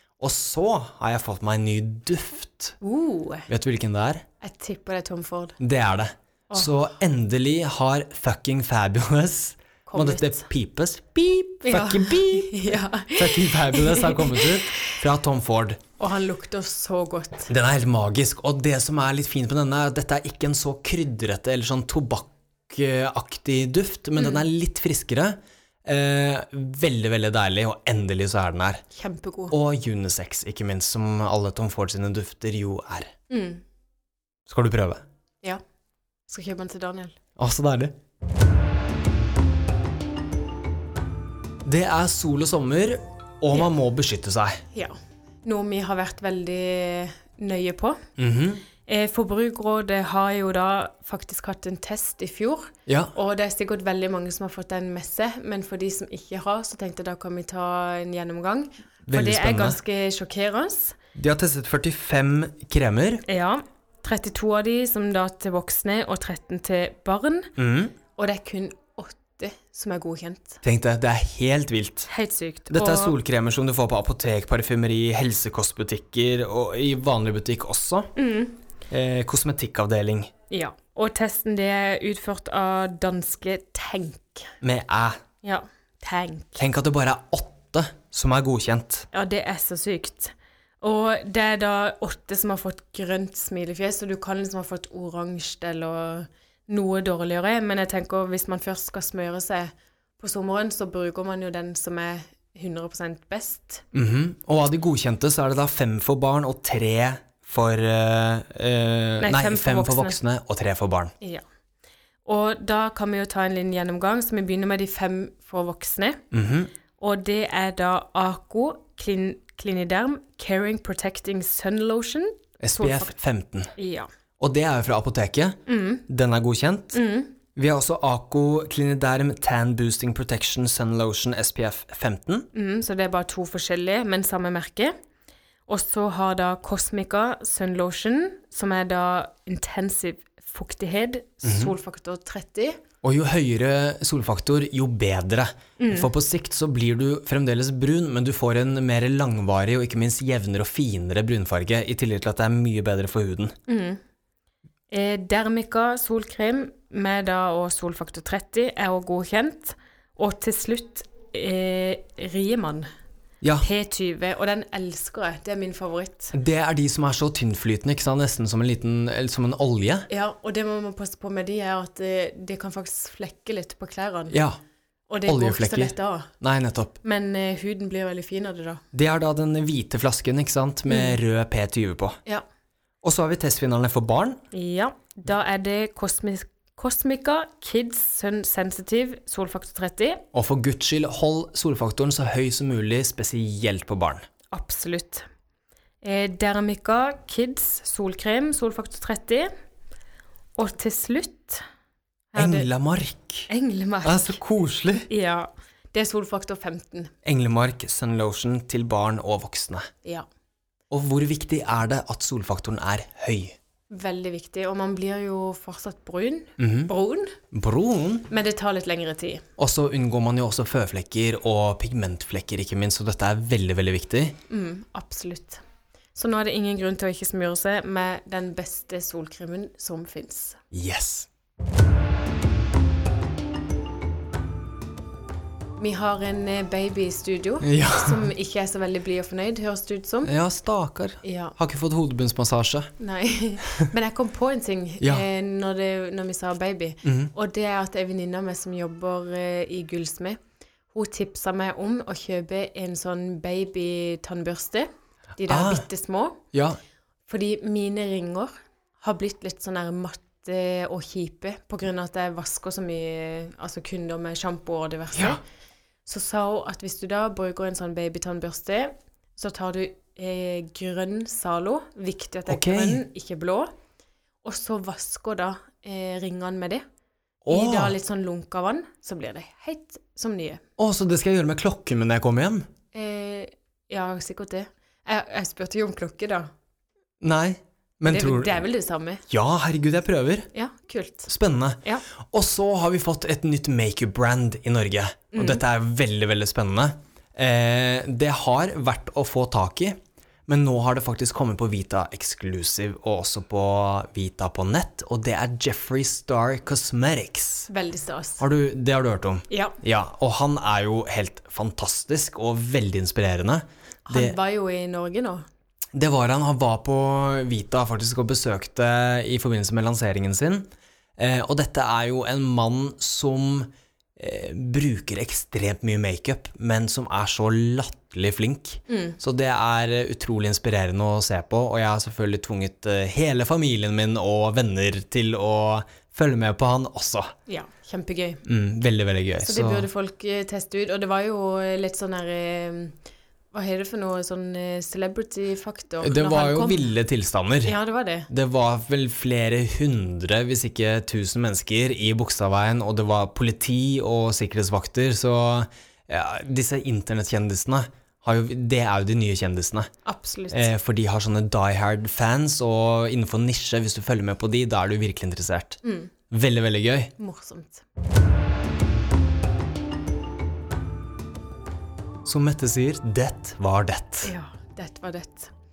Og så har jeg fått meg en ny duft. Uh, Vet du hvilken det er? jeg tipper det er Tom Ford. Det er det. Så endelig har fucking fabulous Må Kommet. dette pipes? Beep, fucking beep! Ja. Fucking fabulous har kommet ut fra Tom Ford. Og han lukter så godt. Den er helt magisk, og det som er litt fint med denne, er at dette er ikke en så krydrete eller sånn tobakkaktig duft, men den er litt friskere. Eh, veldig, veldig deilig, og endelig så er den her. Kjempegod. Og unisex, ikke minst, som alle Tom Ford sine dufter jo er. Skal du prøve? Mm. Ja. Skal kjøpe den til Daniel. Å, så deilig. Det er sol og sommer, og man må beskytte seg. Ja. noe vi har vært veldig nøye på. Mhm. Eh, Forbrukerrådet har jo da faktisk hatt en test i fjor, Ja. og det er sikkert veldig mange som har fått den med seg, men for de som ikke har, så tenkte jeg da kan vi ta en gjennomgang. For Veldig det er spennende. ganske sjokkerende. De har testet 45 kremer. Ja. 32 av de som da til voksne, og 13 til barn. Mhm. Og det er kun 8 som er godkjent. Tenk deg, det er helt vilt. Helt sykt. Dette er Og- solkremer som du får på apotek, parfymeri, helsekostbutikker og i vanlig butikk også. Eh, kosmetikkavdeling Ja. Og testen det er utført av danske Tenk. med æ. Ja, Tenk. Tenk at det bare er åtte som er godkjent. Ja, det er så sykt. Og det er da åtte som har fått grønt smilefjes, og du kan liksom ha fått oransje eller noe dårligere. Men jeg tenker hvis man først skal smøre seg på sommeren, så bruker man jo den som er 100 best. Mhm. Og av de godkjente så er det da fem for barn og tre for eh, eh, Nei, Nei, fem, for, voksne. og tre for barn. Ja. Og da kan vi jo ta en liten gjennomgang, så vi begynner med de fem for voksne. Mhm. Og det er da AKO, Klin Kliniderm, Caring Protecting Sun Lotion. SPF 15. Ja. Og det er jo fra apoteket. Den er godkjent. Vi har også Ako Kliniderm Tan Boosting Protection Sun Lotion SPF 15. Mm, så det er bare to forskjellige, men samme merke. Og så har da Cosmica Sun Lotion, som er da intensiv fuktighet, Mhm. solfaktor 30. Og jo høyere solfaktor, jo bedre. For på sikt så blir du fremdeles brun, men du får en mer langvarig og ikke minst jevnere og finere brunfarge, i tillegg til at det er mye bedre for huden. Eh, Dermica solkrem med da og solfaktor 30 er også godkjent. Og til slutt eh, Riemann Ja, P20, og den elsker jeg. Det er min favoritt. det er de som er så tynnflytende, ikke sant? nesten som en, liten, eller som en olje. Ja, og det må man passe på med de, er at det, det kan faktisk flekke litt på klærne. Ja, og det går ikke så oljeflekker. lett av. nei, nettopp. Men eh, huden blir veldig fin av det, da. Det er da den hvite flasken ikke sant? med rød P20 på. Ja. Og så har vi testvinnerne for barn. Ja, da er det Cosmic, Cosmica Kids Sun Sensitive solfaktor 30. Og for guds skyld, hold solfaktoren så høy som mulig, spesielt på barn. Absolutt. Eh, Dermica Kids solkrem solfaktor 30. Og til slutt er det Englemark! Englemark. Det er så koselig! Ja. Det er solfaktor 15. Englemark Sun Lotion til barn og voksne. Ja. Og hvor viktig er det at solfaktoren er høy? Veldig viktig. Og man blir jo fortsatt brun. Brun. Broen. Men det tar litt lengre tid. Og så unngår man jo også føflekker og pigmentflekker, ikke minst, så dette er veldig, veldig viktig. Mm, absolutt. Så nå er det ingen grunn til å ikke smøre seg med den beste solkremen som fins. Yes. Vi har en eh, baby i studio Ja. som ikke er så veldig blid og fornøyd, høres det ut som. Ja, stakkar. Ja, Har ikke fått hodebunnsmassasje. nei. Men jeg kom på en ting Ja. Mhm. eh, når, det, når vi sa baby. Og det er at ei venninne av meg som jobber eh, i Gullsmed, hun tipsa meg om å kjøpe en sånn babytannbørste. De der Ah. bitte små. Ja. Fordi mine ringer har blitt litt sånn der matte og kjipe på grunn av at jeg vasker så mye altså kunder med sjampo og diverse. Ja. Så sa hun at hvis du da bruker en sånn babytannbørste, så tar du eh, grønn Zalo. Viktig at det er Ok. grønn, ikke blå. Og så vasker da eh, ringene med det. I Åh. da litt sånn lunka vann, så blir det helt som nye. Å, så det skal jeg gjøre med klokken min når jeg kommer hjem? Eh, ja, sikkert det. Jeg, jeg spurte jo om klokke, da. Nei. Men Det, er vel- tror det er vel det samme. Ja, herregud, jeg prøver. Ja, kult. Spennende. Ja. Og så har vi fått et nytt makeup-brand i Norge. Og Mm. dette er veldig, veldig spennende. Eh, det har vært å få tak i, men nå har det faktisk kommet på Vita Exclusive og også på Vita på nett, og det er Jeffrey Star Cosmetics. Veldig stas. Har du, det har du hørt om? Ja. Ja, og han er jo helt fantastisk og veldig inspirerende. Han Det, var jo i Norge nå. det var han. Han var på Vita faktisk og besøkte i forbindelse med lanseringen sin. Eh, og dette er jo en mann som eh, bruker ekstremt mye makeup, men som er så latterlig flink. Så det er eh, utrolig inspirerende å se på, og jeg har selvfølgelig tvunget eh, hele familien min og venner til å følge med på han også. Ja. Kjempegøy. Mm, veldig, veldig gøy. Så det burde folk eh, teste ut. Og det var jo litt sånn her eh, Hva er det for noe sånn eh, celebrity-faktor? Det når var han jo kom? ville tilstander. Ja, det var det. Det var vel flere hundre, hvis ikke tusen mennesker i Bogstadveien, og det var politi og sikkerhetsvakter, så ja, disse internettkjendisene har jo, det er jo de nye kjendisene. Absolutt. Eh, for de har sånne die hard fans, og innenfor nisje, hvis du følger med på de, da er du virkelig interessert. Mm. Veldig, veldig gøy. Morsomt. Som Mette sier, det var det. Ja, det var det.